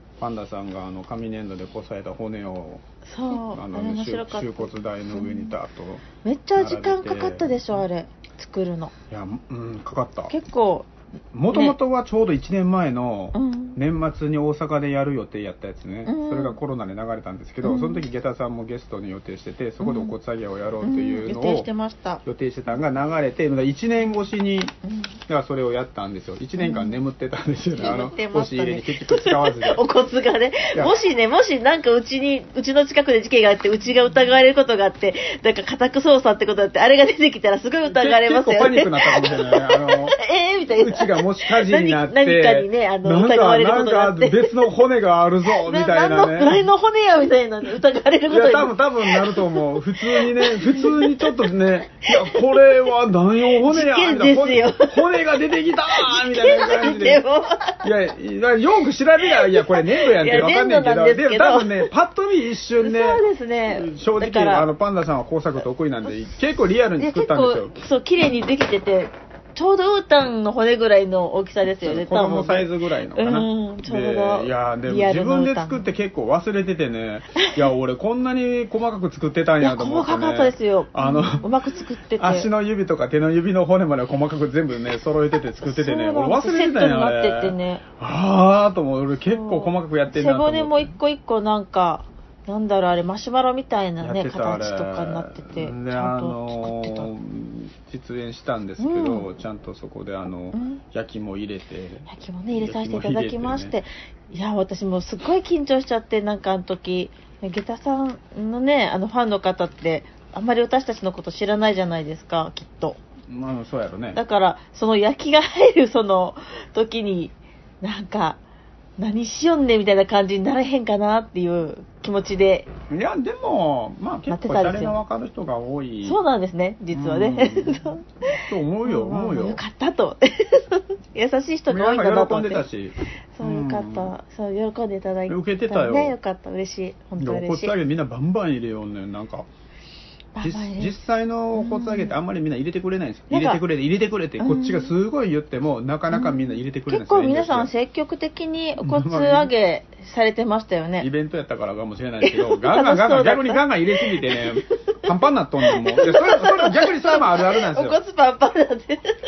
パンダさんが、あの、紙粘土でこさえた骨を、そうああれの、面収白かっ収た骨台の上にダーッと。めっちゃ時間かかったでしょあれ作るのいや、うん、かかった。結構もともとはちょうど1年前のうん年末に大阪でやる予定やったやつね、うんそれがコロナで流れたんですけど、うんその時下駄さんもゲストに予定しててそこでお骨上げをやろうというのを、ん予定してました。予定してたのが流れて1年越しうにんだからそれをやったんですよ1年間眠ってたんですよね、あの眠ってま押しした入れにね結局使わずで お骨がねいや、もしね、もしなんかうちに、うちの近くで事件があって、うちが疑われることがあって、なんか家宅捜査ってことだって、あれが出てきたらすごい疑われますよね。結構パニックになったかもしれない ねええみたいな。うちがもし火事になって何何かにね、あなの、んか疑われることがあって。なんか別の骨があるぞみたい何なの位ねの骨やみたいなね、疑われるいことやに多分多分なる と思う普通にね普通にちょっとねいやこれは何用骨や事件みたいなですよ骨骨が出てきたみたいな感じででも、いや、いやよく調べりゃ、いや、これ粘土やんってわかんねんけど、いや粘土なんでですけども多分ね、パッと見一瞬ね、そうですね正だか直、らあの、パンダさんは工作得意なんで、結構リアルいにや作っ結たんです構よ。、そう、綺麗にできてて、ちょうどウータンの骨ぐらいの大きさですよね、子供サイズぐらいのかな。うんちょうどでいや、でもリア自ルの分で作って結構忘れててね、いや、俺こんなに細かく作ってたんいや、やと思細って、ね。かかったですよ。あの、うまく作ってて。足の指とか手の指の骨まで細かく全部ね、揃えてて作っててね、そう俺なんです忘れてたんセットやになっててね。あーと思う、俺結構細かくやってんなと思って。背骨も一個一個なんか、なんだろうあれ、マシュマロみたいなね、やっ形てとたあれかになってて、ちゃんであとの作ってた。実演したんですけど、うんちゃんとそこであの、うん焼きも入れて焼きもね、入れさせていただきまして、焼いや、私もうすっごい緊張しちゃって、なんかあの時、下駄さんのね、あのファンの方って、あんまり私たちのこと知らないじゃないですか、きっと。まあそうやろねだから、その焼きが入るその時に、なんか、何しよんねみたいな感じになれへんかなっていう気持ちで、いやでもまあ結構なってたんで誰すよがわかる人が多いそうなんですね、実はね。うんと思 うよ思うよよかったと。 優しい人が多いんだななんかと思っ喜んでて。たしそう、よかった。そう、喜んでいただいて、受けてたよね、よかった。嬉しい。本当お嬉しい骨。上げみんなバンバン入れようねなんかバ実ンバン入れ実際のお骨上げってあんまりみんな入れてくれないんですよなん入かれてくれて入れてくれてうんこっちがすごい言ってもなかなかみんな入れてくれない結構皆さんせ積極的にお骨上げされてましたよイね。ベントやっ たからかもしれないですけど、ガンガンガンガン、逆にガンガン入れすぎてね、パンパンなっとんねん、もう。いやそれ、それ、逆にそれもあるあるなん おですよ。骨パンパンなんで。